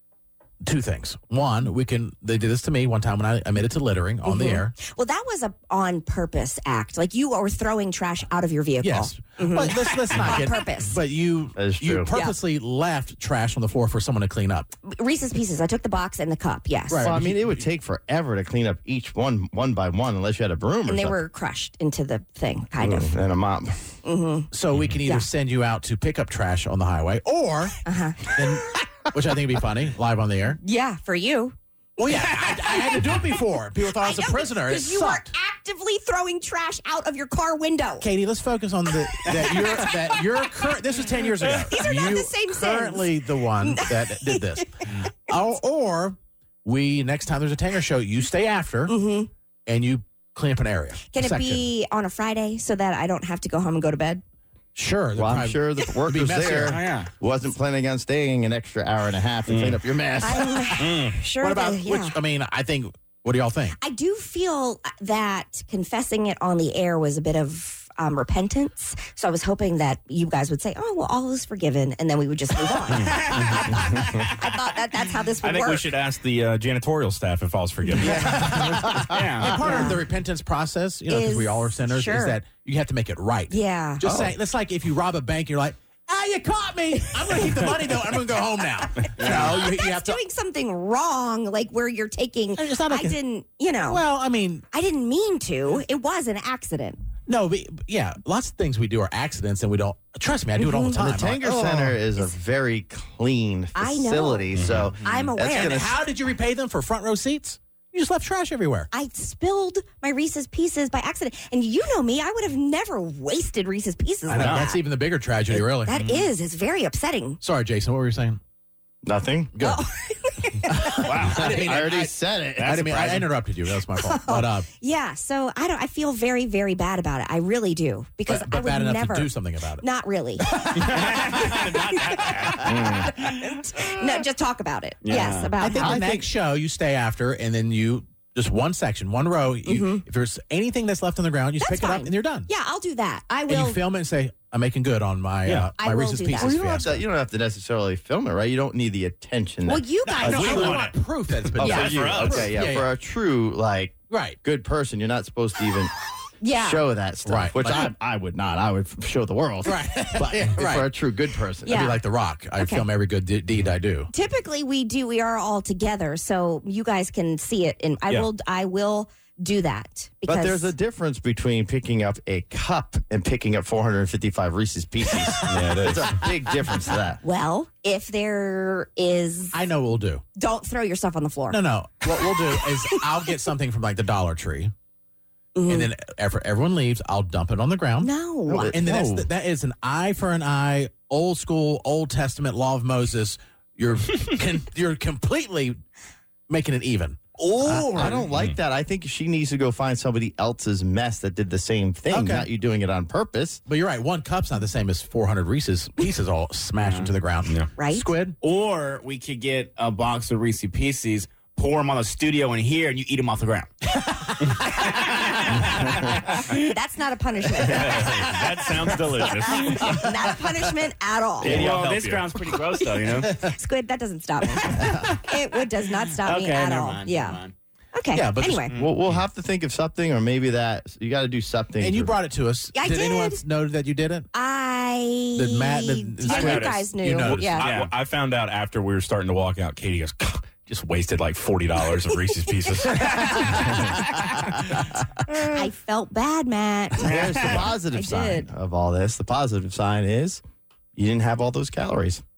Two things. One, we can. They did this to me one time when I admitted to littering on the Mhm. air. Well, that was a on purpose act. Like you are throwing trash out of your vehicle. Yes, but let's, let's not Mm-hmm. On get purpose. But you That is you true. purposely left trash on the floor for someone to clean up. Reese's Pieces. I took the box and the cup. Yes. Right. Well, I mean, it would take forever to clean up each one one by one, unless you had a broom or And they something. were crushed into the thing, kind of. and a mop. So we can either Yeah. Uh-huh. send you out to pick up trash on the highway, or then, which I think would be funny, live on the air. Yeah, for you. Well, yeah, I, I had to do it before. People thought I was a prisoner. It Because you sucked. were actively throwing trash out of your car window. Katie, let's focus on the that you're that you're current. This was ten years ago. These are not you the same sins. Currently, the one that did this, or, or we next time there's a Tanger show, you stay after hmm and you clean up an area. Can a it be on a Friday so that I don't have to go home and go to bed? section. Sure. they're Well, I'm probably- sure the workers there messier. Yeah. wasn't planning on staying an extra hour and a half to clean up your mess. I'm sure. What about they- yeah. which? I mean, I think. What do y'all think? I do feel that confessing it on the air was a bit of um, repentance. So I was hoping that you guys would say, "Oh, well, all is forgiven," and then we would just move on. I thought that that's how this would I think work. we should ask the uh, janitorial staff if all's forgiven. yeah. part of the repentance process, you know, because Is- we all are sinners, sure. is that you have to make it right. Yeah. Oh. Just say that's like if you rob a bank, you're like, ah, you caught me. I'm gonna keep the money though. I'm gonna go home now. No, you, you have that's to. doing something wrong, like where you're taking. It's not a I con- didn't, you know. Well, I mean, I didn't mean to. It was an accident. no, but, yeah, lots of things we do are accidents, and we don't. Trust me, I do it all Mm-hmm. the time. The I'm like, Tanger "Oh." Center is a very clean I know. facility, so I'm That's aware. And gonna- how did you repay them for front row seats? You just left trash everywhere. I spilled my Reese's Pieces by accident, and you know me. I would have never wasted Reese's Pieces. like that. That's even the bigger tragedy, really. That is, It's very upsetting. Sorry, Jason. What were you saying? nothing. Good. Wow. I, already I- said it. I didn't mean I interrupted you. That was my fault. But uh, Yeah. So I don't. I feel very, very bad about it. I really do because but, I but would bad enough never. to do something about it. Not really. no, just talk about it. Yes, about I think how- the next show you stay after, and then you just one section, one row. You, If there's anything that's left on the ground, you just Mm-hmm. That's pick it up fine. and you're done. yeah, I'll do that. I and will. you film it and say, "I'm making good on my uh, I my will Reese's do that. Pieces." Well, you, don't have fiasco." to, you don't have to necessarily film it, right? You don't need the attention. well, that- you guys. No, we I want want proof that it's been oh, done. for you. us. Okay, yeah, Yeah, For yeah. a true like Right. good person, you're not supposed to even yeah. show that stuff. Right. Which Like- I, I would not. I would show the world. Right. But Yeah, for right. a true good person, I'd Yeah. be like The Rock. I Okay. film every good de- deed I do. Typically, we do. We are all together, so you guys can see it. And I Yeah. will. I will do that because. But there's a difference between picking up a cup and picking up 455 Reese's Pieces. yeah, it is. It's a big difference to that. well, if there is, I know we'll do. don't throw yourself on the floor. No, no. What we'll do is I'll get something from like the Dollar Tree, Mm. and then after everyone leaves, I'll dump it on the ground. Mm-hmm. No. No, it- And then No. that's, that is an eye for an eye, old school, Old Testament law of Moses. You're con, you're completely making it even. Oh, I, don't like that. I think she needs to go find somebody else's mess that did the same thing, Okay. not you doing it on purpose. But you're right. One cup's not the same as 400 Reese's pieces all smashed into the ground. Right. Squid. Or we could get a box of Reese's Pieces, pour them on the studio in here, and you eat them off the ground. That's not a punishment. Um, that sounds delicious. not a punishment at all. Yeah. I'll well, help this you. ground's pretty gross, though, you know? Squid, that doesn't stop me. it would, does not stop okay, me at never all. mind. yeah. Never mind. Okay. Yeah, but just- anyway. We'll, we'll have to think of something, or maybe that you got to do something. And you to- brought it to us. I did, anyone did. know that you did it? I Did Matt- did- yeah, I you noticed. guys knew. You noticed. yeah. I, Yeah. I found out after we were starting to walk out, Katie goes, "Gah, just wasted like $40 of Reese's Pieces. I felt bad, Matt. There's the positive I sign did. of all this. The positive sign is you didn't have all those calories.